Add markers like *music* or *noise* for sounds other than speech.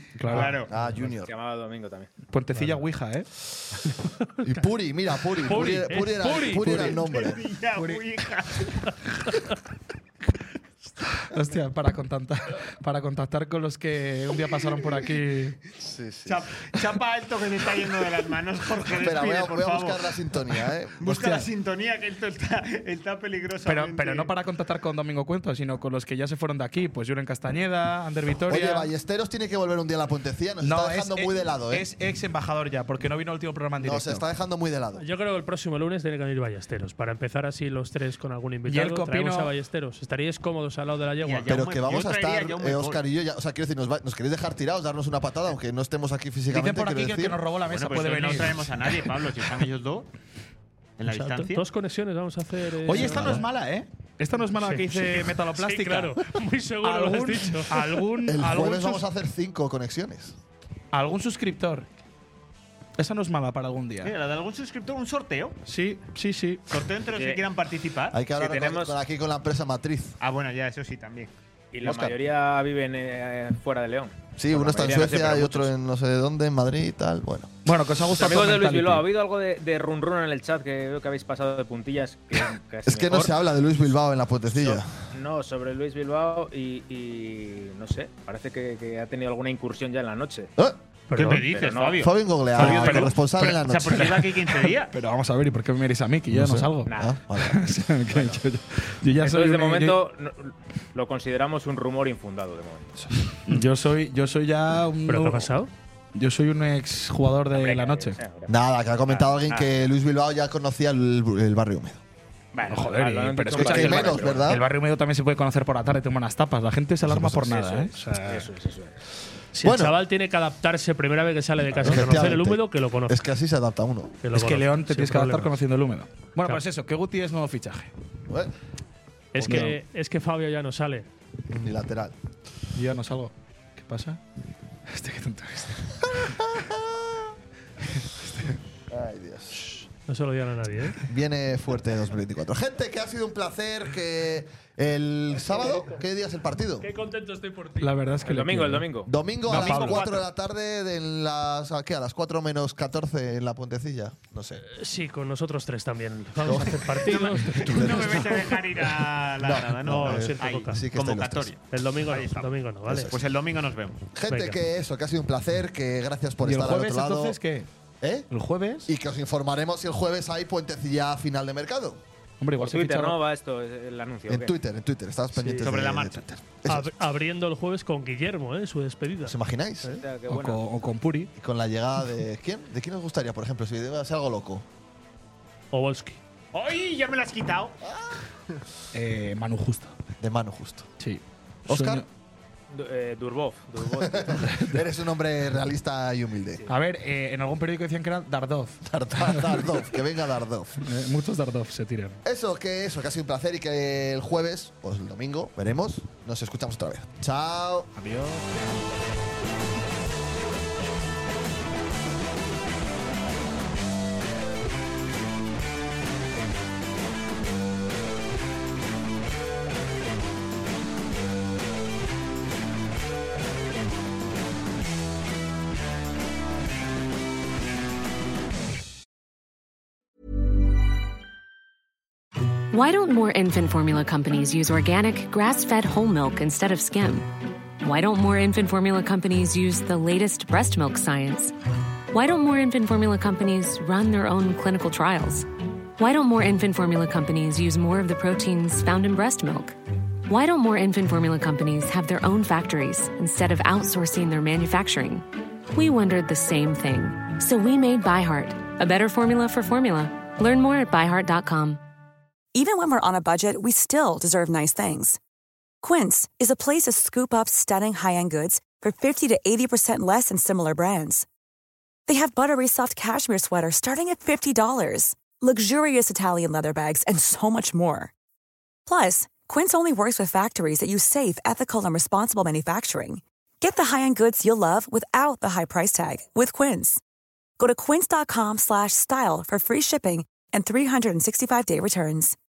Claro. Claro. Ah, Se Junior. llamaba Domingo también. Puentecilla Ouija, ¿eh? Y Puri, mira, Puri. Puri, Puri, era- Puri, es *laughs* era, Puri. Puri era el nombre. Ya, uy, hija. *laughs* Hostia, para contactar, para contactar con los que un día pasaron por aquí. Sí, sí. Chap- Chapa alto que se está yendo de las manos, Jorge. Espera, despide, voy a, por voy a favor. buscar la sintonía, ¿eh? *laughs* Busca la Hostia. sintonía, que esto está, está peligroso. Pero, pero no para contactar con Domingo Cuento, sino con los que ya se fueron de aquí. Pues Julen Castañeda, Ander Vitoria. Oye, Ballesteros tiene que volver un día a la Pontecía, nos está dejando muy de lado, ¿eh? Es ex embajador ya, porque no vino al último programa en Nos directo. está dejando muy de lado. Yo creo que el próximo lunes tiene que venir Ballesteros. Para empezar así los tres con algún invitado. Y el Copino- Traemos a Ballesteros. Estaríais cómodos al lado de la yegua. Pero que vamos a estar, Oscar eh, Oscar y yo, ya, o sea, quiero decir, nos, va- nos queréis dejar tirados, darnos una patada, aunque no estemos aquí físicamente. Dicen por aquí quiero que el que decir. nos robó la mesa pues puede hoy no venir. traemos a nadie, Pablo, si están ellos dos en la O sea, do- distancia. Dos conexiones vamos a hacer. eh, Oye, esta no es mala, ¿eh? Esta no es mala Sí, que dice sí. metaloplástica. Sí, claro. *laughs* Muy seguro lo has ¿Algún, dicho. Algún, El algún jueves vamos sus- a hacer cinco conexiones. algún suscriptor. Esa no es mala para algún día. Mira, la de algún suscriptor, un sorteo. Sí, sí, sí. Sorteo entre los que Sí. quieran participar. Hay que hablar con- tenemos- con aquí con la empresa matriz. Ah, bueno, ya, eso sí también. Y la Óscar. mayoría viven eh, fuera de León. Sí, Bueno, uno está en mayoría no sé, Suecia pero y otro en no sé de dónde, en Madrid y tal. Bueno, Bueno, que os ha Los gustado. amigos de Luis Mentality. Bilbao, ¿ha habido algo de, de run run en el chat que veo que habéis pasado de puntillas? Que *laughs* casi es que no mejor? se habla de Luis Bilbao en la potecilla. No, sobre Luis Bilbao y, y no sé, parece que, que ha tenido alguna incursión ya en la noche. ¿Qué me dices, no. Fabio? ¿Eh? Fabio Ingoglea, Fabio, pero- corresponsal en la O sea, noche. porque lleva aquí 15 *laughs* días. *laughs* Pero vamos a ver, ¿y por qué me miráis a mí? Que yo ya no sé. salgo. Nah. Ah, *laughs* vale. O sea, que yo, yo- yo ya soy *laughs* Entonces, de un- momento, no- lo consideramos un rumor infundado, de momento. Yo, yo soy, yo soy ya un. ¿Pero qué ha pasado? Yo soy un ex jugador de Hombre, la que- noche. o sea, Eh, hombre. Nada, que ha comentado Ah, alguien ah. que Luis Bilbao ya conocía el, el barrio húmedo. Bueno, Oh, Joder, lo y- han pero es dicho que varias el veces, menos, pero ¿verdad? El barrio medio también se puede conocer por la tarde, tiene buenas tapas. La gente se alarma por bueno, nada, ¿eh? eso, es, eso es, eso es. Si Bueno. el chaval tiene que adaptarse primera vez que sale de casa, conocer el Efectivamente. húmedo, que lo conozca. Es que así se adapta uno. lo Es que conozca, León te sin tienes que adaptar problemas. conociendo el húmedo. Bueno, Claro. pues eso, que Guti es nuevo fichaje. Bueno, Es que, es que Fabio ya no sale. *laughs* unilateral. Yo ya no salgo. ¿Qué pasa? Este qué tonto es. Ay, Dios. No se lo digan a nadie, ¿eh? Viene fuerte 2024. Gente, que ha sido un placer que el sábado, ¿qué día es el partido? contento estoy por ti. La verdad es que El le ¿eh? domingo, el quiero. domingo. Domingo a No, las Pablo. 4 de la tarde, de en las, ¿a qué? A las 4 menos 14 en la puentecilla. No sé. Eh, Sí, con nosotros tres también. Vamos a hacer partidos. No me vais a dejar ir a la No, grada, no, ¿no? lo siento, Coca. sí que estáis los tres. Convocatoria. El domingo no, domingo no, ¿vale? Pues el domingo nos vemos. Gente, Venga. que eso, que ha sido un placer, que gracias por ¿Y el estar al jueves otro lado. entonces qué? ¿Eh? ¿El jueves? Y que os informaremos si el jueves hay puentecilla a final de mercado. Hombre, Por igual se Twitter, ficharon- ¿no? Va esto, el anuncio. ¿o En qué? Twitter, en Twitter. Estabas pendientes sobre de- la de marcha. Twitter. Ab- abriendo el jueves con Guillermo, ¿eh? Su despedida. ¿Os imagináis? O sea, que o, bueno. con, o con Puri. Y con la llegada de. ¿Quién? ¿De quién os gustaría, por ejemplo, si debe ser algo loco? *laughs* O Volsky. ¡Ay, ya me la has quitado! Eh, Manu Justo. De mano, justo. Sí. Óscar. Sueño- Du- eh, Durbov. Durbov. *laughs* Eres un hombre realista y humilde. A ver, eh, en algún periódico decían que era Dardov. *laughs* Dardov, Dardov, que venga Dardov. *laughs* Eh, muchos Dardov se tiran. Eso, que eso, que ha sido un placer y que el jueves, o el domingo, veremos, nos escuchamos otra vez. Chao. Why don't more infant formula companies use organic, grass fed whole milk instead of skim? Why don't more infant formula companies use the latest breast milk science? Why don't more infant formula companies run their own clinical trials? Why don't more infant formula companies use more of the proteins found in breast milk? Why don't more infant formula companies have their own factories instead of outsourcing their manufacturing? We wondered the same thing. So we made ByHeart, a better formula for formula. Learn more at byheart.com. Even when we're on a budget, we still deserve nice things. Quince is a place to scoop up stunning high end goods for 50 to 80% less than similar brands. They have buttery soft cashmere sweaters starting at $50, luxurious Italian leather bags, and so much more. Plus, Quince only works with factories that use safe, ethical, and responsible manufacturing. Get the high-end goods you'll love without the high price tag with Quince. Go to quince.com/style slash style for free shipping and 365-day returns.